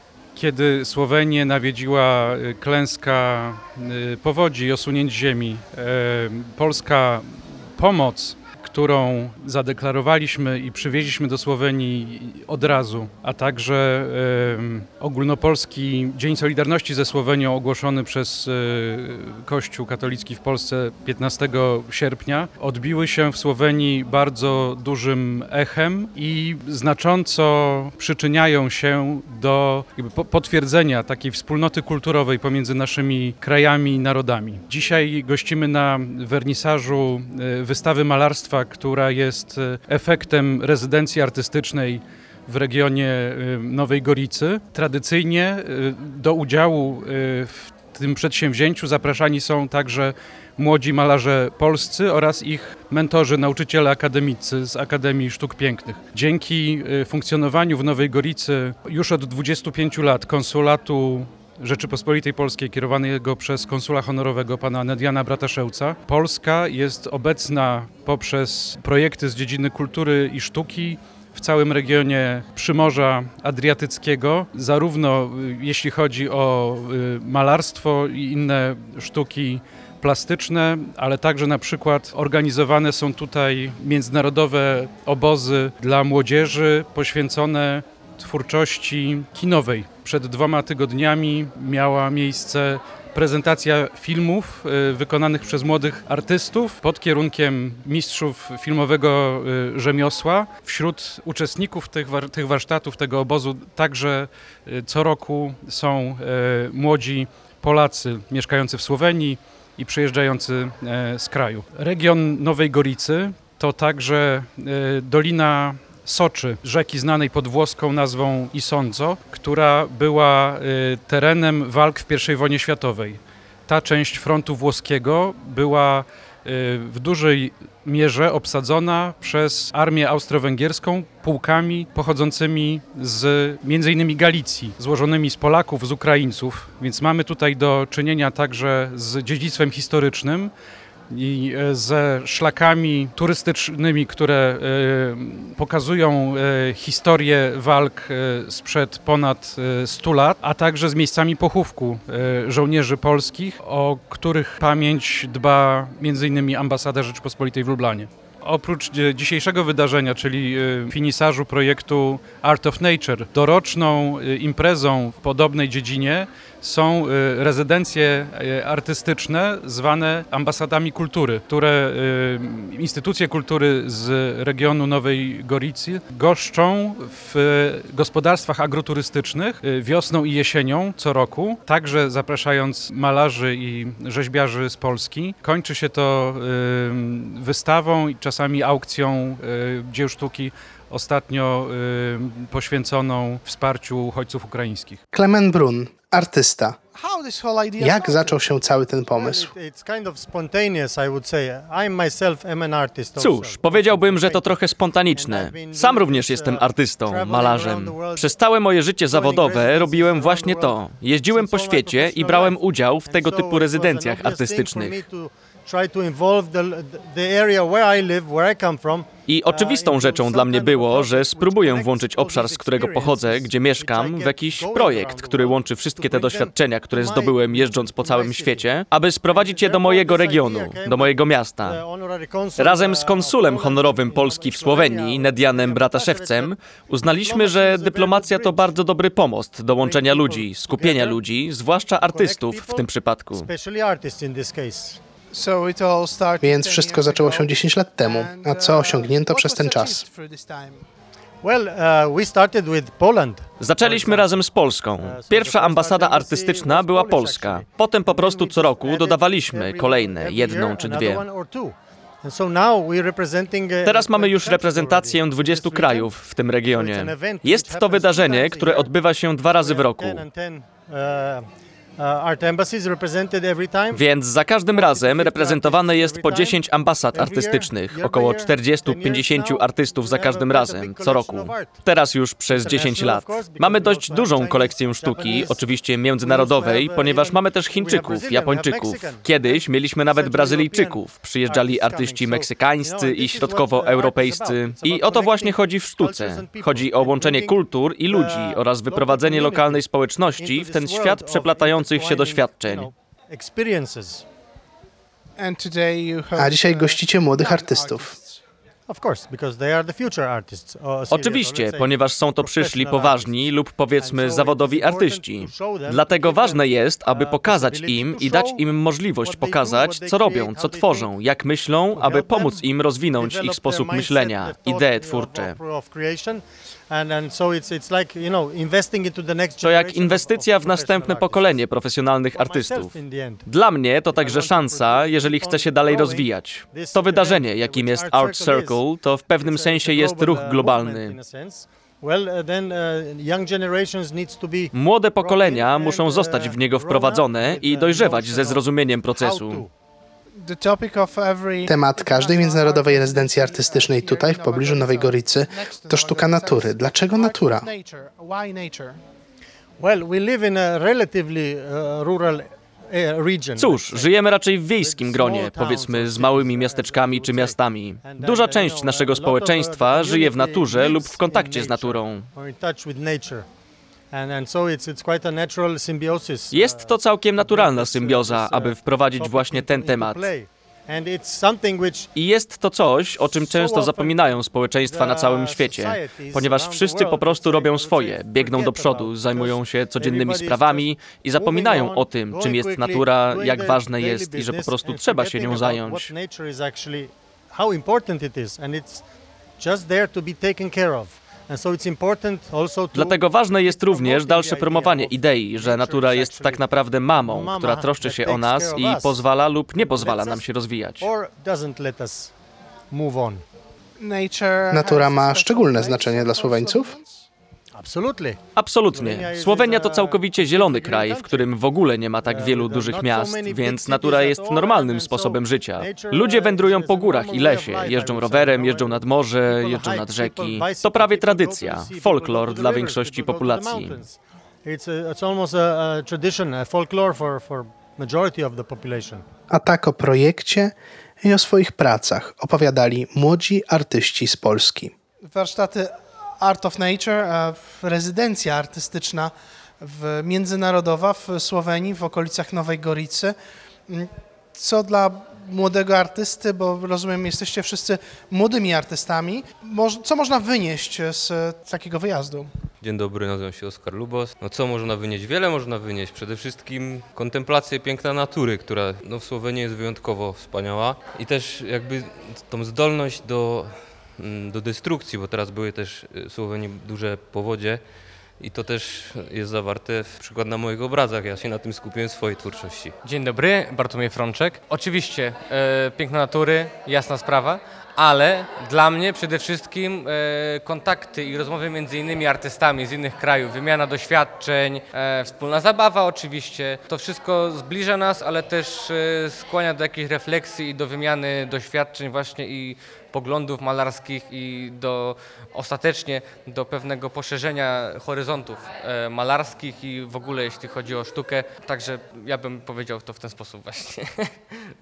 kiedy Słowenię nawiedziła y, klęska y, powodzi i osunięć ziemi. em, Polska pomoc, którą zadeklarowaliśmy i przywieźliśmy do Słowenii od razu, a także ogólnopolski Dzień Solidarności ze Słowenią ogłoszony przez e, Kościół katolicki w Polsce 15 sierpnia odbiły się w Słowenii bardzo dużym echem i znacząco przyczyniają się do potwierdzenia takiej wspólnoty kulturowej pomiędzy naszymi krajami i narodami. Dzisiaj gościmy na wernisażu e, wystawy malarstwa, która jest e, efektem rezydencji artystycznej w regionie y, Nowej Goricy. Tradycyjnie y, do udziału w tym przedsięwzięciu zapraszani są także młodzi malarze polscy oraz ich mentorzy, nauczyciele akademicy z Akademii Sztuk Pięknych. Dzięki funkcjonowaniu w Nowej Goricy już od 25 lat konsulatu Rzeczypospolitej Polskiej kierowanego przez konsula honorowego pana Nediana Brataszełca. Polska jest obecna poprzez projekty z dziedziny kultury i sztuki w całym regionie Przymorza Adriatyckiego, zarówno y, jeśli chodzi o y, malarstwo i inne sztuki plastyczne, ale także na przykład organizowane są tutaj międzynarodowe obozy dla młodzieży poświęcone twórczości kinowej. Przed dwoma tygodniami miała miejsce prezentacja filmów y, wykonanych przez młodych artystów pod kierunkiem mistrzów filmowego y, rzemiosła. Wśród uczestników tych, tych warsztatów, tego obozu także y, co roku są młodzi Polacy mieszkający w Słowenii i przyjeżdżający z kraju. Region Nowej Goricy to także Dolina Soczy, rzeki znanej pod włoską nazwą Isonzo, która była e, terenem walk w I wojnie światowej. Ta część frontu włoskiego była e, w dużej mierze obsadzona przez armię austro-węgierską pułkami pochodzącymi z m.in. Galicji, złożonymi z Polaków, z Ukraińców, więc mamy tutaj do czynienia także z dziedzictwem historycznym i e, ze szlakami turystycznymi, które e, pokazują e, historię walk sprzed ponad e, 100 lat, a także z miejscami pochówku żołnierzy polskich, o których pamięć dba m.in. ambasada Rzeczypospolitej w Lublanie. Oprócz dzisiejszego wydarzenia, czyli finisażu projektu Art of Nature, doroczną imprezą w podobnej dziedzinie są e, rezydencje e, artystyczne zwane ambasadami kultury, które e, instytucje kultury z regionu Nowej Goricy goszczą w gospodarstwach agroturystycznych wiosną i jesienią co roku, także zapraszając malarzy i rzeźbiarzy z Polski. Kończy się to wystawą i czasami aukcją dzieł sztuki ostatnio e, poświęconą wsparciu uchodźców ukraińskich. Klemen Brun, artysta. Jak zaczął się cały ten pomysł? Cóż, powiedziałbym, że to trochę spontaniczne. Sam również jestem artystą, malarzem. Przez całe moje życie zawodowe robiłem właśnie to. Jeździłem po świecie i brałem udział w tego typu rezydencjach artystycznych. I oczywistą rzeczą dla mnie było, że spróbuję włączyć obszar, z którego pochodzę, gdzie mieszkam, w jakiś projekt, który łączy wszystkie te doświadczenia, które zdobyłem jeżdżąc po całym świecie, aby sprowadzić je do mojego regionu, do mojego miasta. Razem z konsulem honorowym Polski w Słowenii, Nedianem Brataszewcem, uznaliśmy, że dyplomacja to bardzo dobry pomost do łączenia ludzi, skupienia ludzi, zwłaszcza artystów w tym przypadku. Więc 10 wszystko zaczęło się 10 lat temu. A co uh, osiągnięto przez ten czas? uh, we started with Poland. Zaczęliśmy razem z Polską. Pierwsza ambasada artystyczna była polska. Potem po prostu co roku dodawaliśmy kolejne, jedną czy dwie. Teraz mamy już reprezentację 20 krajów w tym regionie. Jest to wydarzenie, które odbywa się dwa razy w roku. Więc za każdym razem reprezentowane jest po 10 ambasad artystycznych, około 40-50 artystów za każdym razem, co roku. Teraz już przez 10 lat. Mamy dość dużą kolekcję sztuki, oczywiście międzynarodowej, ponieważ mamy też Chińczyków, Japończyków. Kiedyś mieliśmy nawet Brazylijczyków. Przyjeżdżali artyści meksykańscy i środkowoeuropejscy. I o to właśnie chodzi w sztuce. Chodzi o łączenie kultur i ludzi oraz wyprowadzenie lokalnej społeczności w ten świat przeplatających się doświadczeń. A dzisiaj uh, gościcie młodych artystów. or Oczywiście, ponieważ są to przyszli poważni lub powiedzmy zawodowi artyści. Dlatego ważne jest, aby pokazać im i dać im możliwość pokazać, co robią, co tworzą, jak myślą, aby pomóc im rozwinąć ich sposób myślenia, idee twórcze. To jak inwestycja w następne pokolenie profesjonalnych artystów. Dla mnie to także szansa, jeżeli chcę się dalej rozwijać. To wydarzenie, jakim jest Art Circle, to w pewnym sensie jest ruch globalny. Młode pokolenia muszą zostać w niego wprowadzone i dojrzewać ze zrozumieniem procesu. Temat każdej międzynarodowej rezydencji artystycznej tutaj w pobliżu Nowej Goricy to sztuka natury. Dlaczego natura? Uh, uh. Cóż, żyjemy raczej w wiejskim gronie, powiedzmy z małymi miasteczkami czy miastami. Duża część naszego społeczeństwa żyje w naturze lub w kontakcie z naturą. Jest to całkiem naturalna symbioza, aby wprowadzić właśnie ten temat. I jest to coś, o czym często zapominają społeczeństwa na całym świecie, ponieważ wszyscy po prostu robią swoje, biegną do przodu, zajmują się codziennymi sprawami i zapominają o tym, czym jest natura, jak ważne jest i że po prostu trzeba się nią zająć. How important it is, and it's just there to be taken care of. And so it's important also to Dlatego ważne jest również dalsze promowanie idei, że natura jest tak naprawdę mamą, która troszczy się o nas i pozwala lub nie pozwala nam się rozwijać. Natura ma szczególne znaczenie dla Słoweńców? Absolutnie. Słowenia to całkowicie zielony kraj, w którym w ogóle nie ma tak wielu dużych miast, więc natura jest normalnym sposobem życia. Ludzie wędrują po górach i lesie, jeżdżą rowerem, jeżdżą nad morze, jeżdżą nad rzeki. To prawie tradycja, folklor dla większości populacji. A tak o projekcie i o swoich pracach opowiadali młodzi artyści z Polski. Warsztaty Art of Nature, rezydencja artystyczna w, międzynarodowa w Słowenii, w okolicach Nowej Goricy. Mm, Co dla młodego artysty, bo rozumiem, jesteście wszyscy młodymi artystami, co można wynieść z takiego wyjazdu? Dzień dobry, nazywam się Oskar Lubos. No co można wynieść? Wiele można wynieść. Przede wszystkim kontemplację piękna natury, która no, w Słowenii jest wyjątkowo wspaniała i też jakby tą zdolność do, do destrukcji, bo teraz były też y, w Słowenii duże powodzie i to też jest zawarte w przykład na moich obrazach. Ja się na tym skupiłem w swojej twórczości. Dzień dobry, Bartłomiej Frączek. Oczywiście e, piękna natury, jasna sprawa, ale dla mnie przede wszystkim e, kontakty i rozmowy między innymi artystami z innych krajów, wymiana doświadczeń, e, wspólna zabawa oczywiście. To wszystko zbliża nas, ale też e, skłania do jakiejś refleksji i do wymiany doświadczeń właśnie i poglądów malarskich i do ostatecznie do pewnego poszerzenia horyzontów e, malarskich i w ogóle jeśli chodzi o sztukę. Także ja bym powiedział to w ten sposób właśnie.